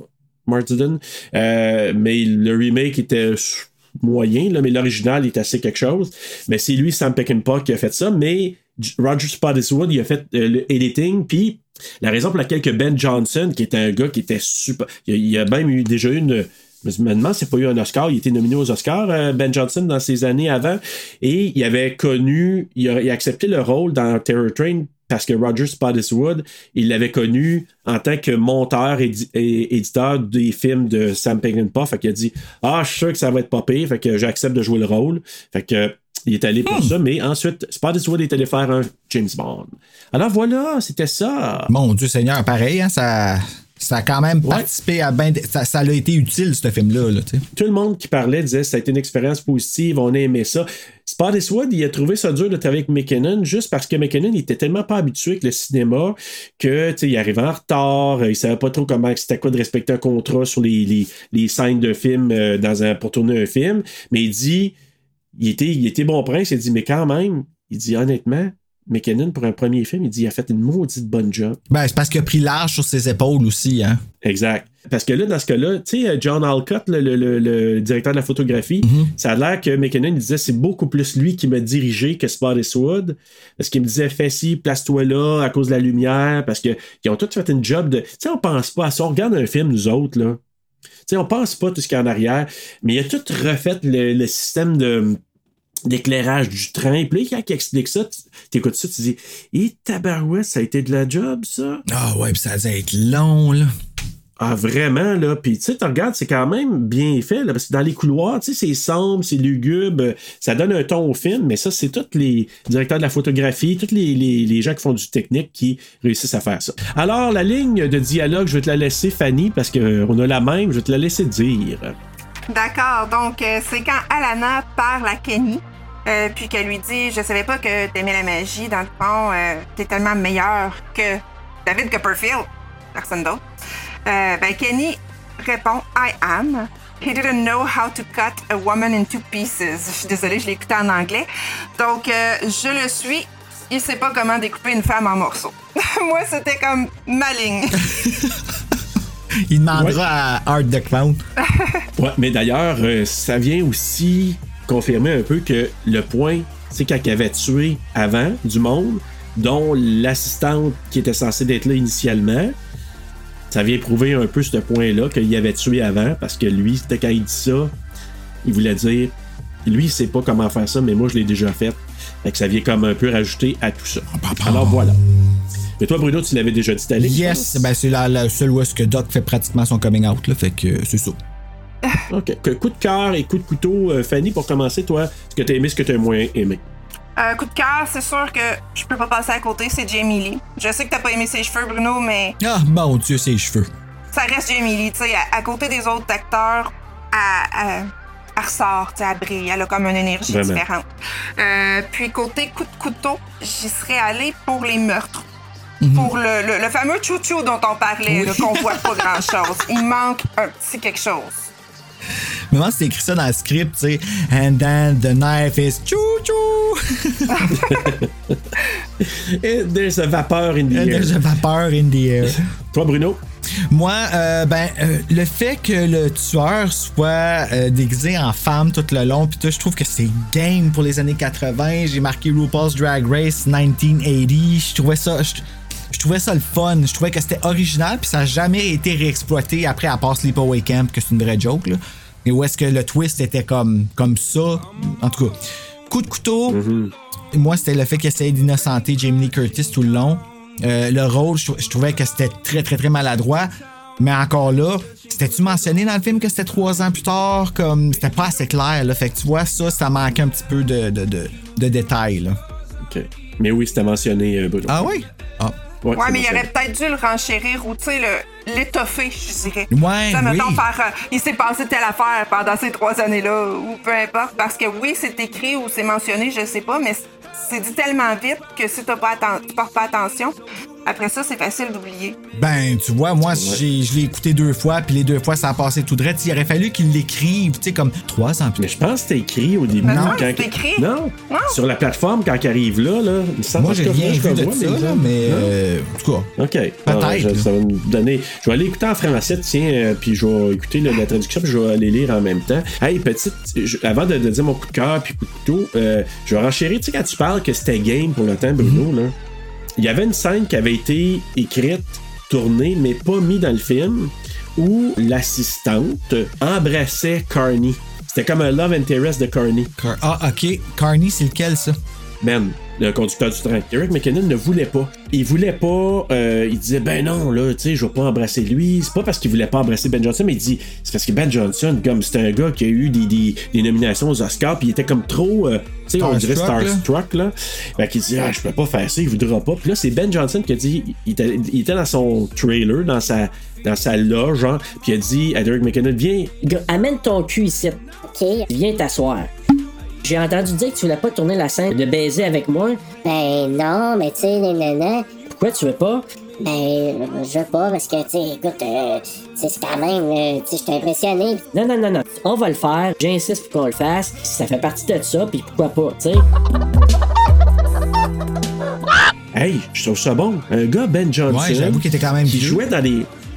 Marsden. Euh, mais le remake était moyen, là, mais l'original est assez quelque chose. Mais c'est lui, Sam Peckinpah, qui a fait ça. Mais Roger Spottiswoode, il a fait euh, le editing. Puis la raison pour laquelle que Ben Johnson, qui était un gars qui était super. Il a, même eu déjà eu une. Demande s'il n'a pas eu un Oscar. Il était nominé aux Oscars, euh, Ben Johnson, dans ses années avant. Et il avait connu. Il a, accepté le rôle dans Terror Train parce que Roger Spottiswoode, il l'avait connu en tant que monteur et, éditeur des films de Sam Peckinpah. Fait qu'il a dit Ah, je suis sûr que ça va être pas. Fait que j'accepte de jouer le rôle. Fait que. Il est allé pour ça, mais ensuite, Spottiswoode est allé faire un James Bond. Alors voilà, c'était ça. Mon Dieu Seigneur, pareil, hein, ça, ça a quand même participé à ben. Ça, ça a été utile, ce film-là. Là, tu sais. Tout le monde qui parlait disait ça a été une expérience positive, on a aimé ça. Spottiswoode, il a trouvé ça dur de travailler avec McKinnon juste parce que McKinnon il était tellement pas habitué avec le cinéma que tu sais, il arrivait en retard, euh, il savait pas trop comment c'était quoi de respecter un contrat sur les, les, les scènes de film euh, dans un, pour tourner un film. Mais il dit, il était, il était bon prince, il dit, mais quand même, il dit honnêtement, McKinnon, pour un premier film, il dit il a fait une maudite bonne job. Ben, c'est parce qu'il a pris large sur ses épaules aussi, hein. Exact. Parce que là, dans ce cas-là, tu sais, John Alcott, le, le- le- le directeur de la photographie, ça a l'air que McKinnon il disait c'est beaucoup plus lui qui m'a dirigé que Spottiswoode. Parce qu'il me disait fais ci, place-toi là à cause de la lumière. Parce qu'ils ont tous fait une job de. Tu sais, on pense pas à ça. On regarde un film, nous autres, là. Tu sais, on pense pas tout ce qu'il y a en arrière. Mais il a tout refait le, le système de d'éclairage du train. Puis là, quand il explique ça, t'écoutes ça, tu dis, et tabarouette, ça a été de la job, ça? Ah ouais, puis ça va être long, là. Ah, vraiment, là. Puis, tu sais, tu regardes, c'est quand même bien fait, là, parce que dans les couloirs, tu sais, c'est sombre, c'est lugubre, euh, ça donne un ton au film, mais ça, c'est tous les directeurs de la photographie, tous les, les- gens qui font du technique qui réussissent à faire ça. Alors, la ligne de dialogue, je vais te la laisser, Fanny, parce qu'on a la même, je vais te la laisser dire. D'accord. Donc, euh, c'est quand Alana parle à Kenny, euh, puis qu'elle lui dit Je savais pas que t'aimais la magie. Dans le fond, euh, t'es tellement meilleur que David Copperfield. Personne d'autre. Euh, ben, Kenny répond I am. He didn't know how to cut a woman into pieces. Je suis désolée, je l'ai écouté en anglais. Donc, euh, je le suis. Il sait pas comment découper une femme en morceaux. Moi, c'était comme ma ligne. Il demandera à Art the Clown. Ouais, mais d'ailleurs, euh, ça vient aussi confirmer un peu que le point, c'est il avait tué avant du monde, dont l'assistante qui était censée d'être là initialement, ça vient prouver un peu ce point-là qu'il avait tué avant, parce que lui, c'était quand il dit ça, il voulait dire, lui, il sait pas comment faire ça, mais moi, je l'ai déjà fait. Fait que ça vient comme un peu rajouter à tout ça. Alors voilà. Mais toi, Bruno, tu l'avais déjà dit je Yes, ben c'est la, la seule où est-ce que Doc fait pratiquement son coming out, là. Fait que euh, c'est ça. OK. Que- Coup de cœur et coup de couteau, euh, Fanny, pour commencer, toi, ce que t'as aimé, ce que t'as moins aimé? Euh, coup de cœur, c'est sûr que je peux pas passer à côté, c'est Jamie Lee. Je sais que t'as pas aimé ses cheveux, Bruno, mais Ah, mon Dieu, ses cheveux. ça reste Jamie Lee. Tu sais, à, à côté des autres acteurs, elle, elle- elle ressort, tu sais, elle brille, elle a comme une énergie Vraiment. différente. Euh, puis côté coup de couteau, j'y serais allée pour les meurtres. Pour le, le- le fameux chouchou dont on parlait, là, qu'on voit pas grand-chose. Il manque un petit quelque chose. Mais moi, c'est écrit ça dans le script, tu sais. And then the knife is chou-chou. Et there's a vapeur in the And air. there's a vapeur in the air. Toi, Bruno? Moi, euh, ben, euh, le fait que le tueur soit euh, déguisé en femme tout le long, puis tout, je trouve que c'est game pour les années 80. J'ai marqué RuPaul's Drag Race 1980. Je trouvais ça. Je trouvais ça le fun. Je trouvais que c'était original, puis ça n'a jamais été réexploité après, à part Sleepaway Camp, que c'est une vraie joke, là. Et où est-ce que le twist était comme, comme ça? En tout cas, coup de couteau. Moi, c'était le fait qu'il essayait d'innocenter Jamie Lee Curtis tout le long. Euh, le rôle, je, trou- je trouvais que c'était très, très, très maladroit. Mais encore là, c'était-tu mentionné dans le film que c'était trois ans plus tard? Comme, c'était pas assez clair, là. Fait que tu vois, ça, ça manquait un petit peu de, de, de, de détails, là. OK. Mais oui, c'était mentionné, euh, Bruno. Ah oui? Ah. Ouais, mais il aurait peut-être dû le renchérir ou, tu sais, l'étoffer, je dirais. Ouais, Ça, mettons, oui. faire. euh, il s'est passé telle affaire pendant ces trois années-là, ou peu importe. Parce que oui, c'est écrit ou c'est mentionné, je sais pas, mais c'est dit tellement vite que si tu portes pas attention, après ça, c'est facile d'oublier. Ben, tu vois, moi, j'ai- je l'ai écouté deux fois, puis les deux fois, ça a passé tout droit. Il aurait fallu qu'il l'écrive, tu sais, comme trois ans plus Mais je pense que c'était écrit au début. Ben non, quand c'est écrit. Non. Non. Sur la plateforme, quand il arrive là, là il semble Moi, j'ai rien je vu de revois, ça, là, mais euh, en tout cas. OK. Ah, je- là. ça va me donner. Je vais aller écouter en français, tiens, euh, puis je vais écouter le- la traduction, puis je vais aller lire en même temps. Hey, petite, je- avant de, de dire mon coup de cœur puis coup de couteau, euh, je vais renchérir. Tu sais, quand tu parles que c'était game pour le temps, Bruno, Mhm. là, il y avait une scène qui avait été écrite, tournée, mais pas mise dans le film, où l'assistante embrassait Carney. C'était comme un love interest de Carney. Car- Ah, ok. Carney, c'est lequel, ça? Ben, le conducteur du train. Eric McKinnon ne voulait pas. Il voulait pas. euh, il disait, ben non, là, tu sais, je vais pas embrasser lui. C'est pas parce qu'il voulait pas embrasser Ben Johnson, mais il dit, c'est parce que Ben Johnson, comme c'était un gars qui a eu des, des, des nominations aux Oscars, puis il était comme trop, euh, tu sais, on dirait Starstruck, là. Fait qu'il dit, ah, je peux pas faire ça, il voudra pas. Puis là, c'est Ben Johnson qui a dit, il était, il était dans son trailer, dans sa, dans sa loge, puis il a dit à Eric McKinnon, viens, Amène ton cul ici. OK. Viens t'asseoir. J'ai entendu dire que tu voulais pas tourner la scène de baiser avec moi. Ben non, mais tu sais, nanana. Pourquoi tu veux pas? Ben, je veux pas parce que, tu sais, écoute, euh, c'est quand même, euh, tu sais, je suis impressionné. Non, non, non, non. On va le faire. J'insiste pour qu'on le fasse. Ça fait partie de ça, puis pourquoi pas, tu sais. Hey, je trouve ça bon. Un gars, Ben Johnson. Ouais, j'avoue qu'il était quand même Qui vieux. jouait dans des.